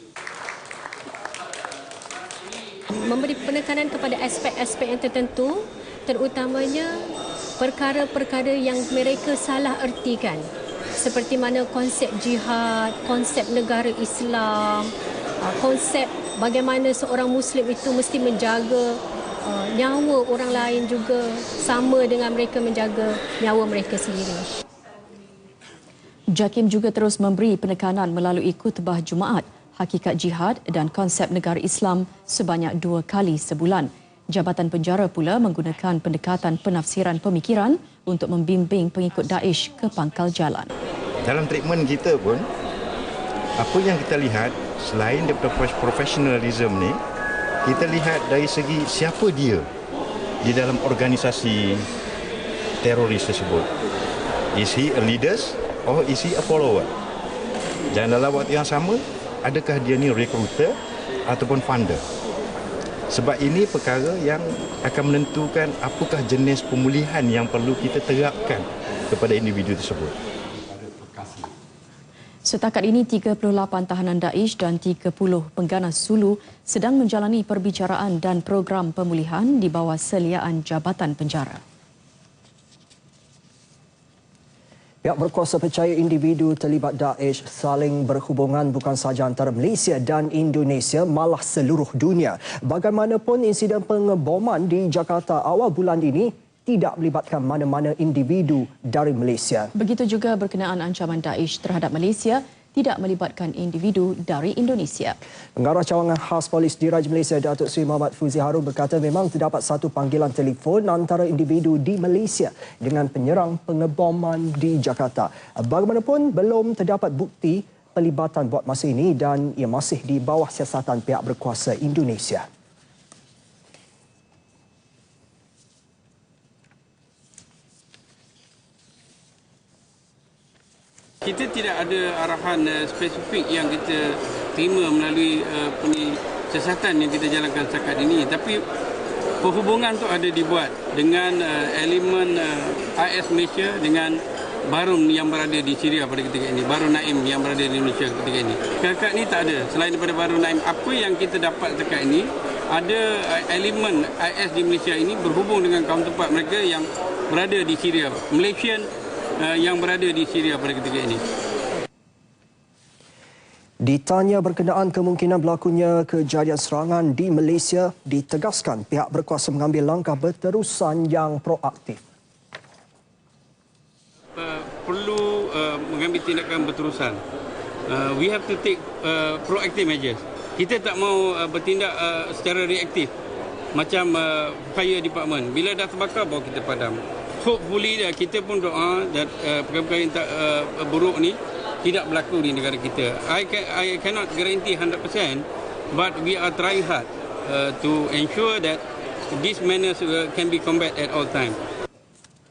Memberi penekanan kepada aspek-aspek yang tertentu terutamanya perkara-perkara yang mereka salah ertikan seperti mana konsep jihad, konsep negara Islam, uh, konsep bagaimana seorang muslim itu mesti menjaga uh, nyawa orang lain juga sama dengan mereka menjaga nyawa mereka sendiri. Jakim juga terus memberi penekanan melalui khutbah Jumaat hakikat jihad dan konsep negara Islam sebanyak dua kali sebulan. Jabatan Penjara pula menggunakan pendekatan penafsiran pemikiran untuk membimbing pengikut Daesh ke pangkal jalan. Dalam treatment kita pun, apa yang kita lihat selain daripada profesionalism ni, kita lihat dari segi siapa dia di dalam organisasi teroris tersebut. Is he a leader or is he a follower? Dan dalam waktu yang sama, adakah dia ni recruiter ataupun funder. Sebab ini perkara yang akan menentukan apakah jenis pemulihan yang perlu kita terapkan kepada individu tersebut. Setakat ini 38 tahanan Daesh dan 30 pengganas Sulu sedang menjalani perbicaraan dan program pemulihan di bawah seliaan Jabatan Penjara. Pihak berkuasa percaya individu terlibat Daesh saling berhubungan bukan sahaja antara Malaysia dan Indonesia, malah seluruh dunia. Bagaimanapun insiden pengeboman di Jakarta awal bulan ini tidak melibatkan mana-mana individu dari Malaysia. Begitu juga berkenaan ancaman Daesh terhadap Malaysia tidak melibatkan individu dari Indonesia. Pengarah cawangan khas Polis Diraja Malaysia Datuk Seri Muhammad Fuzi Harun berkata memang terdapat satu panggilan telefon antara individu di Malaysia dengan penyerang pengeboman di Jakarta. Bagaimanapun belum terdapat bukti pelibatan buat masa ini dan ia masih di bawah siasatan pihak berkuasa Indonesia. Kita tidak ada arahan uh, spesifik yang kita terima melalui uh, siasatan yang kita jalankan setakat ini. Tapi perhubungan tu ada dibuat dengan uh, elemen uh, AS Malaysia dengan Barun yang berada di Syria pada ketika ini. Barun Naim yang berada di Indonesia ketika ini. Kakak ini tak ada. Selain daripada Barun Naim apa yang kita dapat setakat ini ada elemen AS di Malaysia ini berhubung dengan kaum-tempat mereka yang berada di Syria. Malaysian uh, yang berada di Syria pada ketika ini. Ditanya berkenaan kemungkinan berlakunya kejadian serangan di Malaysia, ditegaskan pihak berkuasa mengambil langkah berterusan yang proaktif. Uh, perlu uh, mengambil tindakan berterusan. Uh, we have to take uh, proactive measures. Kita tak mau uh, bertindak uh, secara reaktif macam uh, fire department. Bila dah terbakar baru kita padam hopefully uh, kita pun doa dan uh, perkara-perkara yang tak uh, buruk ni tidak berlaku di negara kita. I can, I cannot guarantee 100% but we are trying hard uh, to ensure that these menace uh, can be combat at all time.